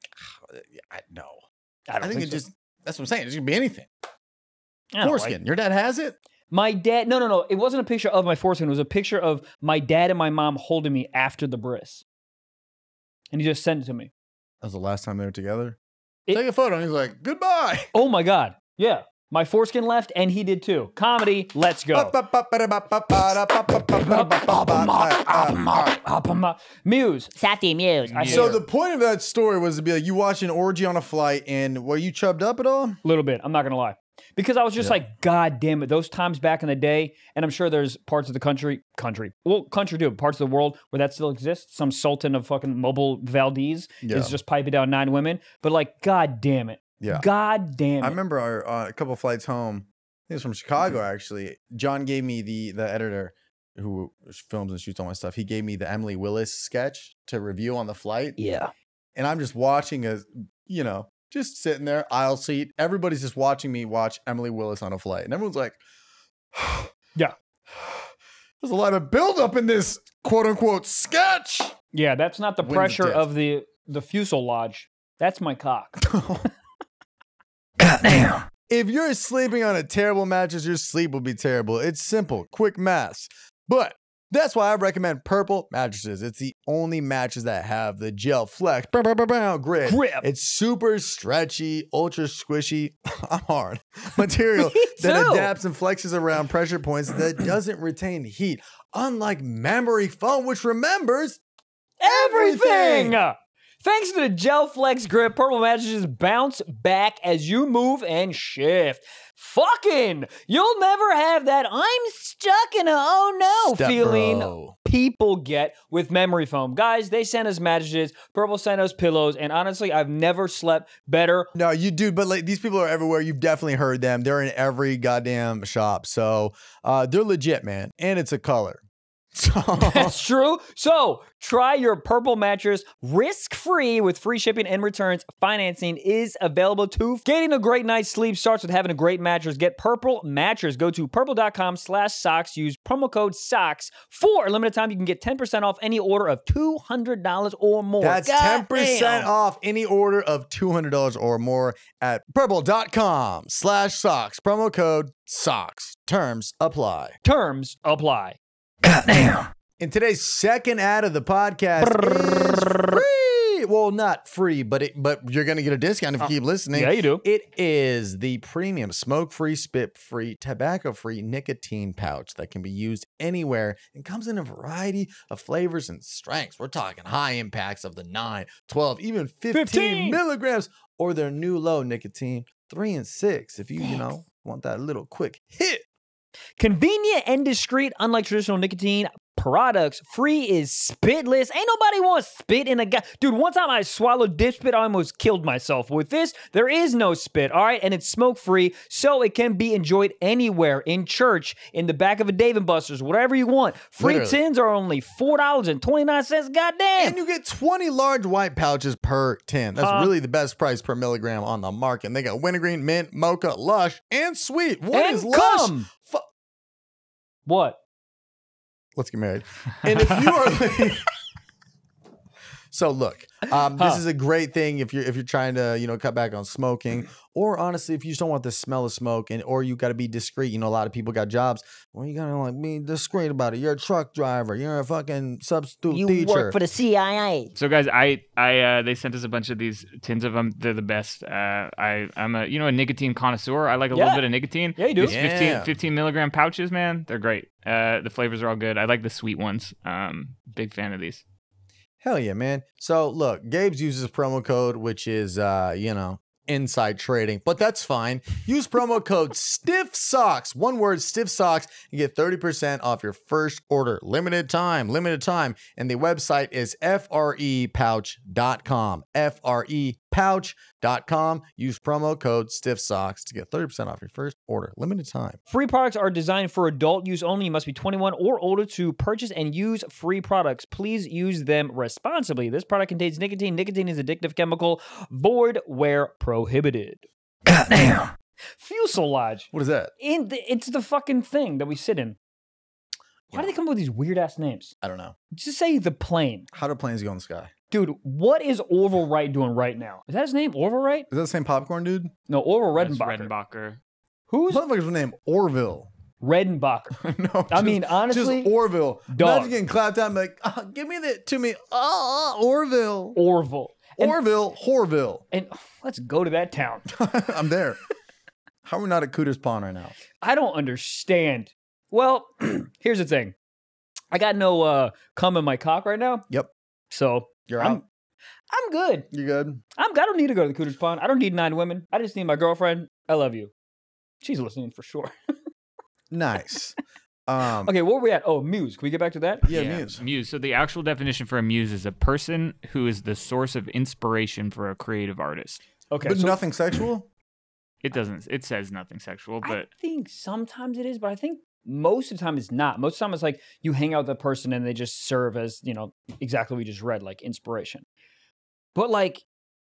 Yeah, I know. I I, think, think it so. just. That's what I'm saying. It could be anything. Don't like Your dad has it. My dad, no, no, no. It wasn't a picture of my foreskin. It was a picture of my dad and my mom holding me after the bris. And he just sent it to me. That was the last time they were together. It- Take a photo. And he's like, "Goodbye." Oh my God. Yeah. My foreskin left and he did too. Comedy, let's go. Muse. Safdie Muse. I So hate the point of that story was to be like, you watch an orgy on a flight, and were you chubbed up at all? a little bit. I'm not going to lie. Because I was just Yeah. like, God damn it. Those times back in the day, and I'm sure there's parts of the country, country, well, country too, parts of the world where that still exists. Some sultan of fucking mobile Valdez Yeah. is just piping down nine women. But like, God damn it. Yeah. God damn it. I remember our, uh, a couple flights home. I think it was from Chicago actually. John gave me the the editor who films and shoots all my stuff. He gave me the Emily Willis sketch to review on the flight, yeah. and I'm just watching a you know, just sitting there aisle seat. Everybody's just watching me watch Emily Willis on a flight, and everyone's like, Yeah. There's a lot of buildup in this quote unquote sketch. Yeah, that's not the Wins pressure death. of the the fuselage. That's my cock. Goddamn. If you're sleeping on a terrible mattress, your sleep will be terrible. It's simple, quick maths. But that's why I recommend Purple mattresses. It's the only mattress that have the gel flex bow, bow, bow, grip. Grip. It's super stretchy, ultra squishy. I'm hard material that adapts and flexes around pressure points that doesn't retain heat. Unlike memory foam, which remembers Everything. Thanks to the Gel Flex grip, purple mattresses bounce back as you move and shift. Fucking, you'll never have that I'm stuck in a oh no Step feeling bro. people get with memory foam. Guys, they sent us mattresses, Purple sent us pillows, and honestly, I've never slept better. No, you do, but like these people are everywhere. You've definitely heard them. They're in every goddamn shop. So uh, they're legit, man. And it's a color. So That's true. So try your purple mattress risk free with free shipping and returns. Financing is available too. Getting a great night's sleep starts with having a great mattress. Get purple mattress. Go to purple.com slash socks. Use promo code socks. For a limited time, you can get 10% off any order of $200 or more. that's God 10% damn. off any order of $200 or more at purple.com slash socks. Promo code socks. Terms apply. Terms apply. And today's second ad of the podcast is free. Well, not free, but it but you're gonna get a discount if you oh. keep listening. Yeah, you do. It is the premium smoke-free, spit-free, tobacco-free nicotine pouch that can be used anywhere and comes in a variety of flavors and strengths. We're talking high impacts of the 9, 12, even 15, 15. milligrams, or their new low nicotine, 3 and 6. If you, you know, want that little quick hit. Convenient and discreet, unlike traditional nicotine products. Free is spitless. Ain't nobody want spit in a guy. Dude, one time I swallowed dip spit, I almost killed myself. With this, there is no spit, all right? And it's smoke free, so it can be enjoyed anywhere in church, in the back of a Dave and Buster's, whatever you want. Free Literally. tins are only $4.29. Goddamn. And you get 20 large white pouches per tin. That's Huh? really the best price per milligram on the market. And they got wintergreen, mint, mocha, lush, and sweet. What and is lush? Come. Fu- What? Let's get married. And if you are So look, um, this is a great thing if you're if you're trying to you know cut back on smoking, or honestly, if you just don't want the smell of smoke, and or you got to be discreet. You know, a lot of people got jobs. Well, you gotta like be discreet about it. You're a truck driver. You're a fucking substitute You teacher. work for the CIA. So guys, I I uh, they sent us a bunch of these tins of them. They're the best. Uh, I I'm a you know a nicotine connoisseur. I like a Yeah. little bit of nicotine. Yeah, you do. These 15, 15 milligram pouches, man, they're great. Uh, the flavors are all good. I like the sweet ones. Um, big fan of these. Hell yeah, man. So look, Gabe's uses promo code, which is uh, you know, inside trading, but that's fine. Use promo code Stiff Socks, one word Stiff Socks, and get 30% off your first order. Limited time, limited time. And the website is frepouch.com. Frepouch.com. Use promo code Stiff Socks to get 30% off your first order. Limited time. Free products are designed for adult use only. You must be 21 or older to purchase and use free products. Please use them responsibly. This product contains nicotine. Nicotine is addictive chemical. Void where prohibited. Goddamn. Fuselage. What is that? In the, it's the fucking thing that we sit in. Why do they come up with these weird ass names? I don't know. Just say the plane. How do planes go in the sky? Dude, what is Orville Wright doing right now? Is that his name? Orville Wright? Is that the same popcorn dude? No, Orville That's Redenbacher. Redenbacher. Who's Motherfucker's name Orville. Redenbacher? no, I mean, honestly, just Orville. dog. Imagine getting clapped out and be like, "Ah, give me that to me. Oh, Orville. Orville. And, Orville, Horville. and let's go to that town. I'm there. How are we not at Cooter's Pond right now? I don't understand. Well, here's the thing. I got no uh cum in my cock right now. Yep. So You're I'm out. I'm good. You're good? I'm I don't need to go to the Cooter's Pond. I don't need nine women. I just need my girlfriend. I love you. She's listening for sure. Nice. Um, okay, where were we at? Oh, Muse. Can we get back to that? Yeah, Muse. Muse. So the actual definition for a muse is a person who is the source of inspiration for a creative artist. Okay. but so nothing sexual. It doesn't. It says nothing sexual, but I think sometimes it is, but I think most of the time it's not. Most of the time it's like you hang out with the person and they just serve as, you know, exactly what we just read, like inspiration. But like